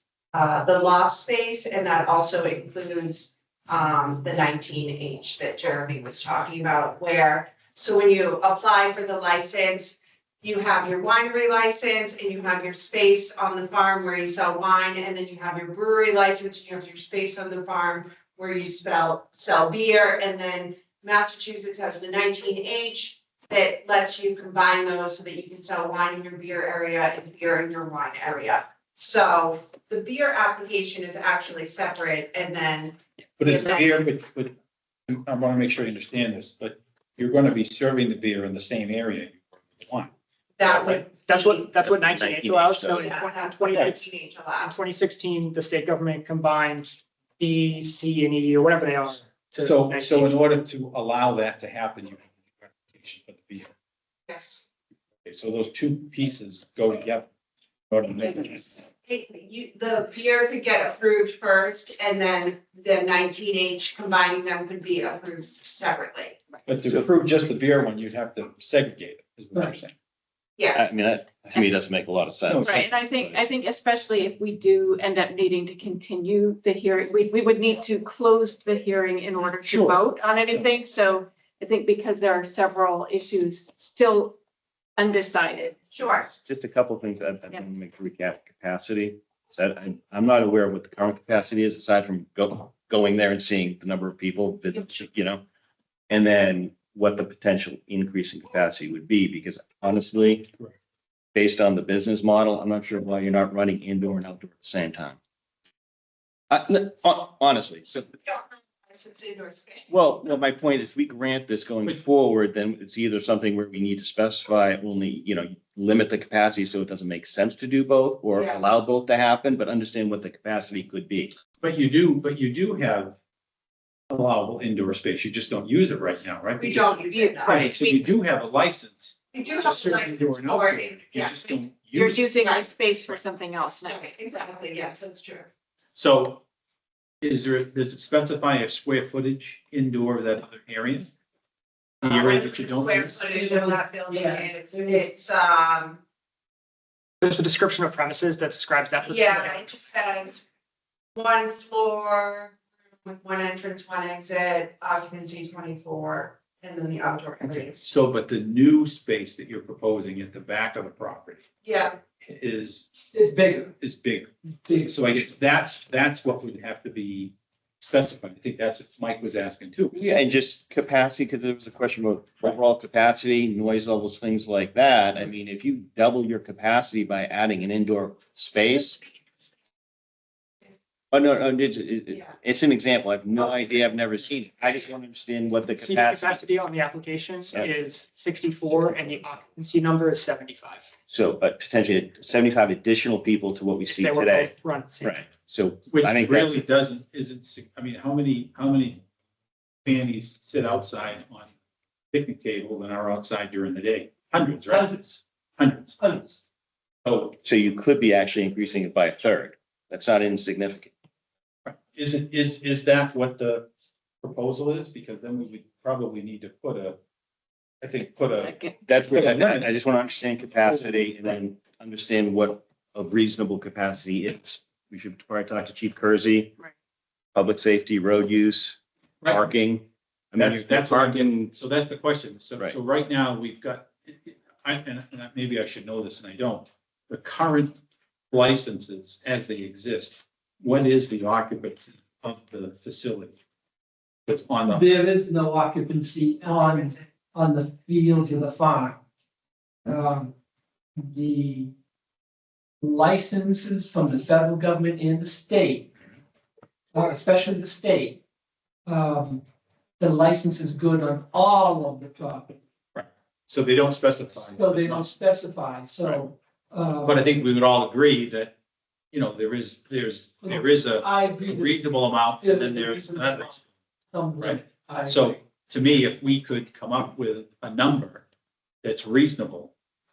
uh, the loft space, and that also includes, um, the nineteen H that Jeremy was talking about, where, so when you apply for the license, you have your winery license and you have your space on the farm where you sell wine, and then you have your brewery license, and you have your space on the farm where you spell, sell beer, and then Massachusetts has the nineteen H that lets you combine those so that you can sell wine in your beer area and beer in your wine area. So the beer application is actually separate, and then, But it's Yeah. beer, but, but I want to make sure you understand this, but you're going to be serving the beer in the same area. you serve the wine. that would. That's what, that's what nineteen eighty allows, so in Yeah, twenty 19 fifteen, H in allows. twenty sixteen, the state government combined B, C, and E, or whatever they are. to So, 19. so in order to allow that to happen, you have to have an application for the beer. yes. Okay, So those two pieces go together. in order to make it- Hey, you, the beer could get approved first and then the nineteen H combining them could be approved separately. But to approve just the beer one, you'd have to segregate it, is what I'm saying. I Yes, mean, that, to me, doesn't make a lot of sense. Right, and I think, I think especially if we do end up needing to continue the hearing, we, we would need to close the hearing in order to Sure. vote on anything, so I think because there are several issues still undecided. sure. Just a couple of things, I, I Yes. think, make recap capacity. So I, I'm not aware of what the current capacity is, aside from go, going there and seeing the number of people visit, you know? And then what the potential increase in capacity would be, because honestly, Correct. based on the business model, I'm not sure why you're not running indoor and outdoor at the same time. Uh, n- hon- honestly, so Since indoor space. Well, no, my point is, we grant this going forward, then it's either something where we need to specify only, you know, limit the capacity so it doesn't make sense to do both, or Yeah. allow both to happen, but understand what the capacity could be. But you do, but you do have allowable indoor space. You just don't use it right now, right? We don't use it now. Right, so you do have a license. We do have to a serve license indoor and for outdoor. it, You yeah. just don't You're use it. using our space for something else now. Okay, Exactly, yes, that's true. So is there, does it specify a square footage indoor of that other area? The area that you don't Uh, Square use? footage of that building, Yeah. and it's, it's, um, There's a description of premises that describes that. yeah, it just says one floor with one entrance, one exit, occupancy twenty-four, and then the outdoor areas. So, but the new space that you're proposing at the back of the property Yeah, is, It's bigger, is big. it's bigger. So I guess that's, that's what would have to be specified. I think that's what Mike was asking too. Yeah, and just capacity, because there was a question about overall capacity, noise levels, things like that. I mean, if you double your capacity by adding an indoor space, oh, no, no, it's, it- Yeah. it's an example. I have no idea. I've never seen it. I just want to understand what the See, capacity. the capacity on the application Yeah. is sixty-four and the occupancy number is seventy-five. So, but potentially seventy-five additional people to what we see They were today. both Run. at the same time. Right, so Which I think that's- really doesn't, isn't, sig- I mean, how many, how many families sit outside on picnic tables and are outside during the day? Hundreds, right? Hundreds, Hundreds. hundreds. Oh, So you could be actually increasing it by a third. That's not insignificant. is it, is, is that what the proposal is? Because then we would probably need to put a, I think, put a, Like, That's what, I, I just want to understand capacity and then understand what a reasonable capacity is. We should probably talk to Chief Kersey. Right. Public safety, road use, Right. parking. I mean, That's- that's what I'm parking, so that's the question. So, Right. so right now, we've got, I, and and I- maybe I should know this and I don't. The current licenses as they exist, what is the occupancy of the facility? It's on the, There is no occupancy on, on the fields of the farm. Um, the licenses from the federal government and the state, uh, especially the state, um, the license is good on all of the property, so they don't specify. so they don't specify, so. uh, But I think we would all agree that, you know, there is, there's, there is a I agree with reasonable amount, and then there's another. some, Right. I So- agree. To me, if we could come up with a number that's reasonable